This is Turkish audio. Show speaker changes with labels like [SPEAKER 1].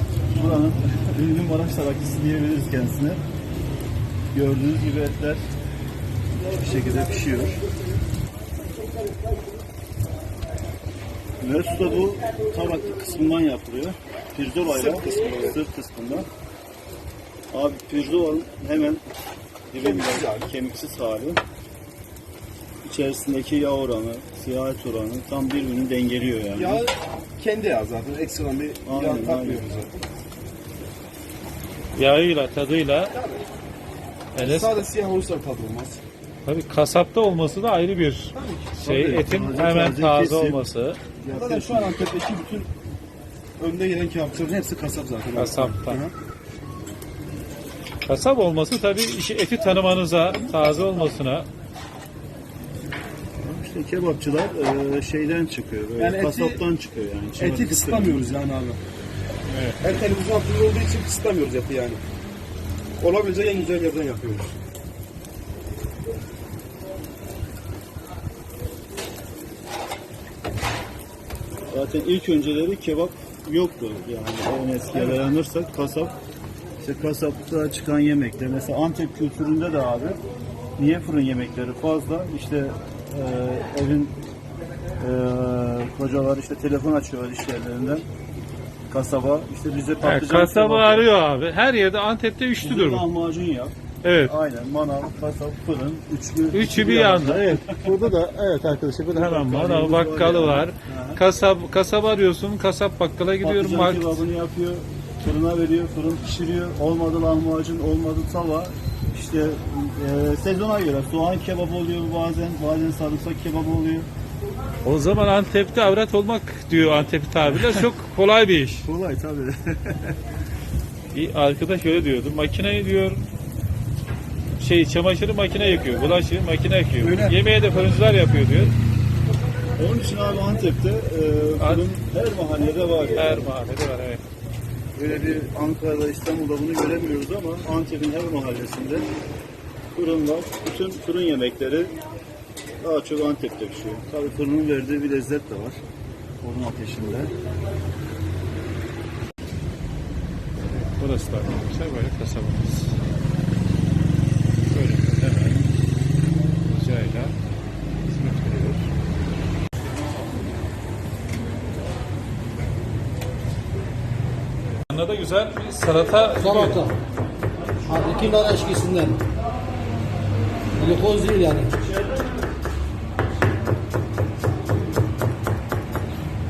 [SPEAKER 1] Buranın ünlü Maraş taraklısı diyebiliriz kendisine. Gördüğünüz gibi etler bir şekilde pişiyor. Mehmet usta bu tabak kısmından yapılıyor. Pirzolayla
[SPEAKER 2] Sırt kısmı.
[SPEAKER 1] sırt kısmından. Abi pirzolanın hemen dibinde kemiksiz hali. İçerisindeki yağ oranı, siyah et oranı tam birbirini dengeliyor yani.
[SPEAKER 2] Yağ kendi yağ zaten. Ekstradan bir
[SPEAKER 1] Aynen,
[SPEAKER 2] yağ takmıyoruz zaten.
[SPEAKER 3] Yağıyla, tadıyla Enes
[SPEAKER 2] Sadece siyah olursa tadı olmaz.
[SPEAKER 3] tabii kasapta olması da ayrı bir şey.
[SPEAKER 1] Tabii,
[SPEAKER 3] Etin
[SPEAKER 1] taze
[SPEAKER 3] hemen
[SPEAKER 1] taze
[SPEAKER 3] taze
[SPEAKER 1] kesip-
[SPEAKER 3] olması.
[SPEAKER 2] Zaten şu an Antep'teki bütün önde gelen kebapçıların hepsi kasap zaten. Hı hı.
[SPEAKER 3] Kasap olması tabii işi eti tanımanıza, taze olmasına
[SPEAKER 1] İşte kebapçılar e, şeyden çıkıyor, böyle
[SPEAKER 2] Yani eti-
[SPEAKER 1] kasaptan çıkıyor yani. Çınar
[SPEAKER 2] Eti kısıtlamıyoruz yani abi.
[SPEAKER 3] Evet.
[SPEAKER 2] Her televizyon hattında olduğu için kısıtlamıyoruz eti yani. Olabilecek en güzel yerden yapıyoruz.
[SPEAKER 1] Zaten ilk önceleri kebap yoktu yani en eskiye dayanırsak kasap işte kasapta çıkan yemekler mesela Antep kültüründe de abi niye fırın yemekleri fazla işte e, evin e, kocalar işte telefon açıyorlar iş yerlerinden kasaba işte bize
[SPEAKER 3] yani
[SPEAKER 1] patlıcan
[SPEAKER 3] kasabı
[SPEAKER 1] kebabı,
[SPEAKER 3] arıyor abi. Her yerde Antep'te
[SPEAKER 1] bize
[SPEAKER 3] üçlüdür bu.
[SPEAKER 1] lahmacun yap
[SPEAKER 3] Evet.
[SPEAKER 1] aynen manav kasap fırın üçlü
[SPEAKER 3] Üçü bir yanda. Evet. Burada da evet arkadaşlar burada hemen manav bakkalı var. Kasap kasap arıyorsun. Kasap bakkala gidiyorum.
[SPEAKER 1] Patlıcan
[SPEAKER 3] Market.
[SPEAKER 1] kebabını yapıyor, fırına veriyor, fırın pişiriyor. Olmadı lahmacun, olmadı tava. İşte e, sezona göre soğan kebabı oluyor bazen, bazen sarımsak kebabı oluyor.
[SPEAKER 3] O zaman Antep'te avrat olmak diyor Antep tabirle çok kolay bir iş.
[SPEAKER 1] Kolay tabii.
[SPEAKER 3] Bir arkadaş öyle diyordu. Makineyi diyor şey çamaşırı makine yakıyor. Bulaşığı makine yakıyor.
[SPEAKER 2] Öyle.
[SPEAKER 3] Yemeği de fırıncılar yapıyor diyor.
[SPEAKER 1] Onun için abi Antep'te e, fırın her mahallede var.
[SPEAKER 3] Her
[SPEAKER 1] Yani.
[SPEAKER 3] mahallede var evet.
[SPEAKER 1] Böyle bir Ankara'da, İstanbul'da bunu göremiyoruz ama Antep'in her mahallesinde fırın var. Bütün fırın yemekleri daha çok Antep'te pişiyor. Tabii fırının verdiği bir lezzet de var. Onun ateşinde.
[SPEAKER 3] Burası da arkadaşlar böyle kasabamız. Böyle hemen ricayla hizmet veriyor. Yanında da güzel bir salata
[SPEAKER 4] Salata. Hakiki nar eşkisinden. Glikoz değil yani.